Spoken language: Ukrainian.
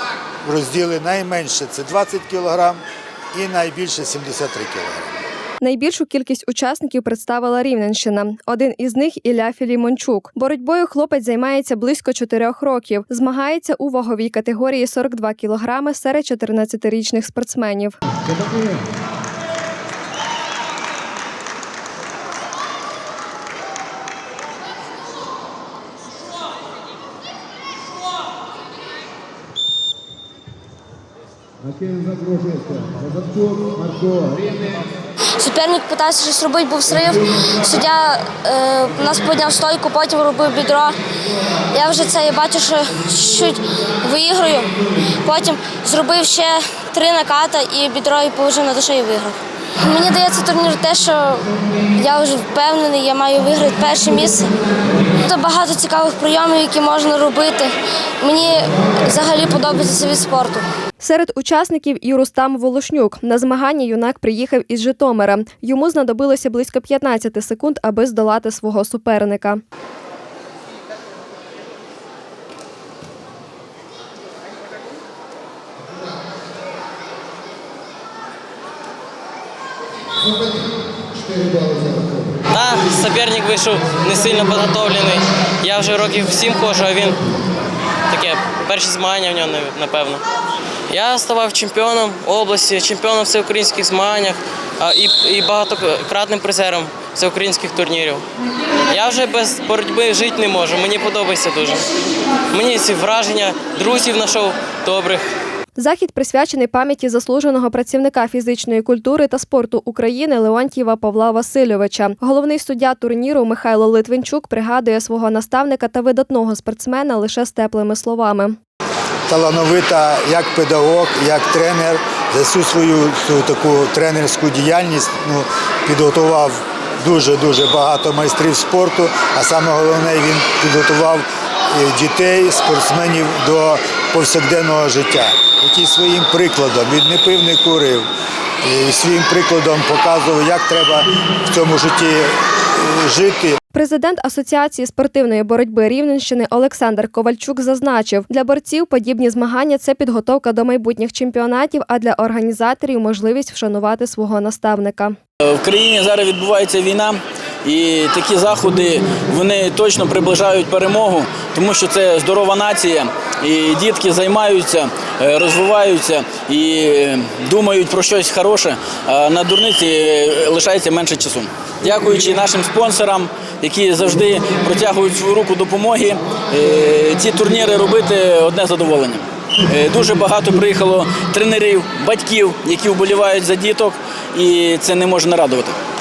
Розділи найменше це 20 кг і найбільше 73 кілограми. Найбільшу кількість учасників представила Рівненщина. Один із них Ілля Філімончук. Боротьбою хлопець займається близько чотирьох років. Змагається у ваговій категорії 42 кілограми серед 14-річних спортсменів. Суперник питався щось робити, був срив. Суддя е, нас підняв стойку, потім робив бідро. Я вже це я бачу, що чуть виіграю. Потім зробив ще три наката і бідро і положив на душе і виграв. Мені дається турнір те, що я вже впевнений, я маю виграти перше місце. Тут багато цікавих прийомів, які можна робити. Мені взагалі подобається від спорту. Серед учасників і Рустам Волошнюк. На змагання юнак приїхав із Житомира. Йому знадобилося близько 15 секунд, аби здолати свого суперника. Так, суперник вийшов не сильно підготовлений. Я вже років сім ходжу, а він таке перші змагання в нього напевно. Я ставав чемпіоном області, чемпіоном всеукраїнських змаганнях і, і багатократним призером всеукраїнських турнірів. Я вже без боротьби жити не можу. Мені подобається дуже. Мені ці враження друзів знайшов добрих. Захід присвячений пам'яті заслуженого працівника фізичної культури та спорту України Леонтьєва Павла Васильовича. Головний суддя турніру Михайло Литвинчук пригадує свого наставника та видатного спортсмена лише з теплими словами. талановита як педагог, як тренер. За всю свою таку тренерську діяльність ну, підготував дуже-дуже багато майстрів спорту, а саме головне, він підготував е, дітей, спортсменів до повсякденного життя, який своїм прикладом, він не пив, не курив, і своїм прикладом показував, як треба в цьому житті е, жити. Президент Асоціації спортивної боротьби Рівненщини Олександр Ковальчук зазначив, для борців подібні змагання це підготовка до майбутніх чемпіонатів, а для організаторів можливість вшанувати свого наставника. В країні зараз відбувається війна, і такі заходи вони точно приближають перемогу, тому що це здорова нація, і дітки займаються, е, розвиваються і е, думають про щось хороше. А на дурниці е, лишається менше часу. Дякуючи нашим спонсорам, які завжди протягують свою руку допомоги, ці турніри робити одне задоволення. Дуже багато приїхало тренерів, батьків, які вболівають за діток, і це не може нарадувати.